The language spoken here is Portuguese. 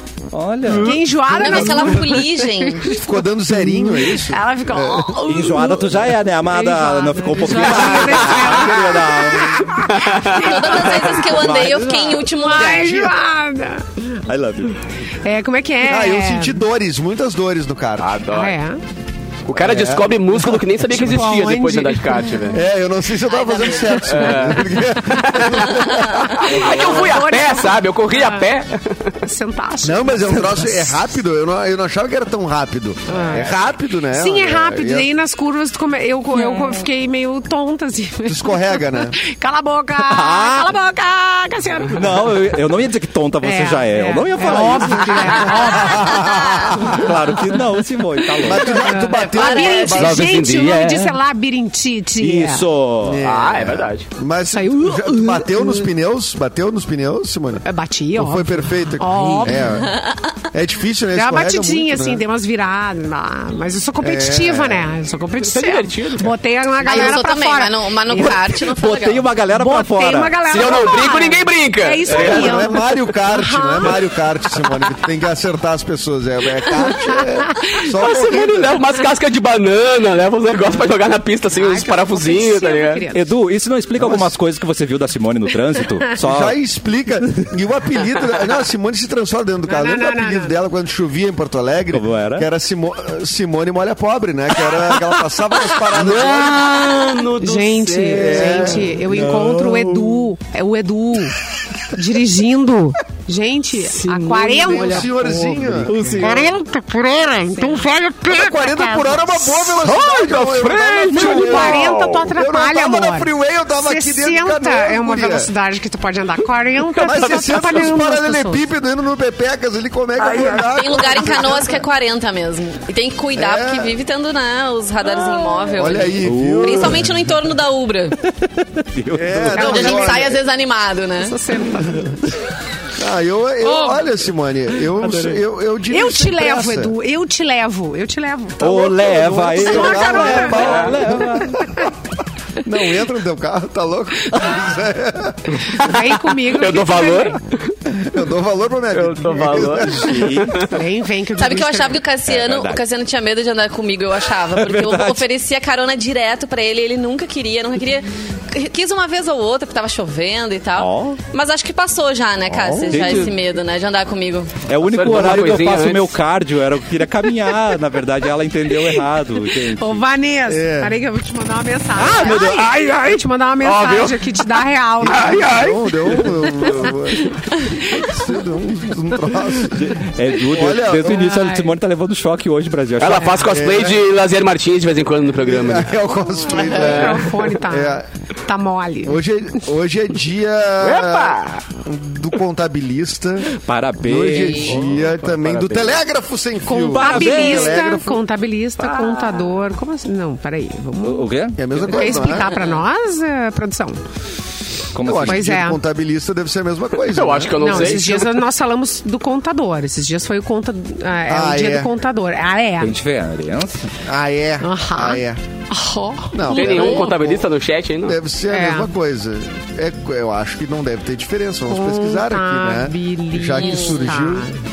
Olha. Fiquei enjoada, Não, mas aquela fuligem. Ficou dando zerinho, é isso? Ela ficou. Enjoada tu já é, né, amada? Enjoada. Não ficou um pouquinho mais, querida? Todas as vezes que eu andei, eu fiquei em último lugar. Ai, enjoada. I love you. É, como é que é? Ah, eu senti dores, muitas dores no kart. Adoro. Ah, é? O cara descobre músculo que nem sabia que Tipo, existia depois de andar de kart, velho. É, eu não sei se eu tava fazendo certo, Simone. É que eu fui a pé, sabe? Eu corri a pé. Sentaste. Não, mas é um troço, é rápido. Eu não, eu não achava que era tão rápido. É rápido, né? Sim, é rápido. É, E aí nas curvas tu come- eu, eu fiquei meio tonta, assim. Tu escorrega, né? Cala a boca! Cala a boca, Cassiano! Não, eu, eu não ia dizer que tonta você É, já é. é, Eu não ia é falar óbvio que é, isso. claro que não, Simone, tá Mas louco. tu, já, tu bateu... Labirintite, Talvez em gente, o nome é. disso é labirintite. Isso. Ah, é verdade. Mas Saiu. já- tu bateu nos pneus? Bateu nos pneus, Simone? É, Bati, ó. Foi perfeito? Óbvio. É, é difícil, né? Dá uma Escorrega batidinha, muito, assim, né? tem umas viradas. lá. Mas eu sou competitiva, É. né? Eu sou competitiva. Isso é divertido, cara. Botei uma Aí galera sou pra também, fora. mas no, mas kart não foi Botei legal. uma galera pra Botei fora. uma galera Se eu pra não fora. brinco, ninguém brinca. É isso É, aí. não é Mario Kart, não é Mario Kart, Simone. que Tem que acertar as pessoas. É, é kart, é só Nossa, corrida. mano, leva umas cascas de banana, leva uns negócios pra jogar na pista, assim, Ai, que parafusinhos, tá ligado? querido. Edu, isso não explica algumas coisas que você viu da Simone no trânsito? Só... Já explica. E o apelido. Não, a Simone se transforma dentro do carro. Não, Não, não, o apelido dela quando chovia em Porto Alegre. Como era? Que era Simo- Simone Molha Pobre, né? Que era que ela passava nas paradas. Mano do Gente, céu. gente, eu encontro o Edu, é o Edu, dirigindo. Gente, a 40. Um senhorzinho. 40 por hora, então velho pega. 40 por hora é uma boa velocidade. Sai da Eu- eu tava na frente, Não, freeway. 40 tu Eu atrapalha, não tava na amor. freeway, eu tava aqui dentro de 60 Canoas, é uma guria. velocidade que tu pode andar. 40 Mas tu tá 60 nos atrapalhando as pessoas. paralelepípedos indo no Pepecas ali, como é que eu vou andar? Tem lugar em Canoas que é 40 mesmo. E tem que cuidar, É. porque vive tendo, né, os radarzinhos móveis. Olha aí, viu? Principalmente no entorno da Ubra. É, não, onde a gente sai, às vezes, animado, né? Ah, eu, eu, Oh. olha, Simone, eu, eu, eu diria Eu sem te levo, pressa. Edu, eu te levo, eu te levo. Ô, leva ele. Não, carona. leva, leva. Não entra no teu carro, tá louco? Vem comigo. Eu dou valor. Eu dou valor pra minha vida. Eu dou valor. Vem, vem. Que eu Sabe que eu achava que o É Cassiano, verdade. o Cassiano tinha medo de andar comigo, eu achava. Porque eu oferecia carona direto pra ele, ele nunca queria, nunca queria. Quis uma vez ou outra, porque tava chovendo e tal. Ó. Mas acho que passou já, né, Cássio? Já Gente. esse medo, né, de andar comigo. É o único horário que eu alguma faço coisinha o meu cardio. Era, eu queria caminhar. Na verdade, ela entendeu errado, gente. Ô, Vanessa, É. peraí que eu vou te mandar uma mensagem. Ah, meu Deus. Ai, ai. Vou te mandar uma mensagem aqui, te dá real. Né? Ai, ai. Não, deu deu um, um troço. É duro. Olha, Desde o início, a ai. Simone tá levando choque hoje, Brasil. Ela faz cosplay de Lazier Martins de vez em quando no programa. né? É o cosplay. O né? microfone tá, É. tá mole. Hoje, é- hoje é dia Epa! do contabilista. Parabéns. Hoje é dia também do Parabéns. telégrafo sem fio. Contabilista, Telégrafo. contabilista, contador. Como assim? Não, peraí. Vamos. O o quê? É a mesma Quer coisa, não explicar é? pra nós, eh, produção? Como Eu assim? acho Pois que é. do contabilista deve ser a mesma coisa. Eu né? acho que eu não, Não, sei. esses dias nós falamos do contador. Esses dias foi o, conta, ah, é Ah, o dia é. do contador. Ah, é. Tem diferença? Ah, é? Ah, é. Oh. Não, Tem nenhum contabilista no chat aí, não? Deve ser a É. mesma coisa. É, eu acho que não deve ter diferença. Vamos pesquisar aqui, né? Já que surgiu.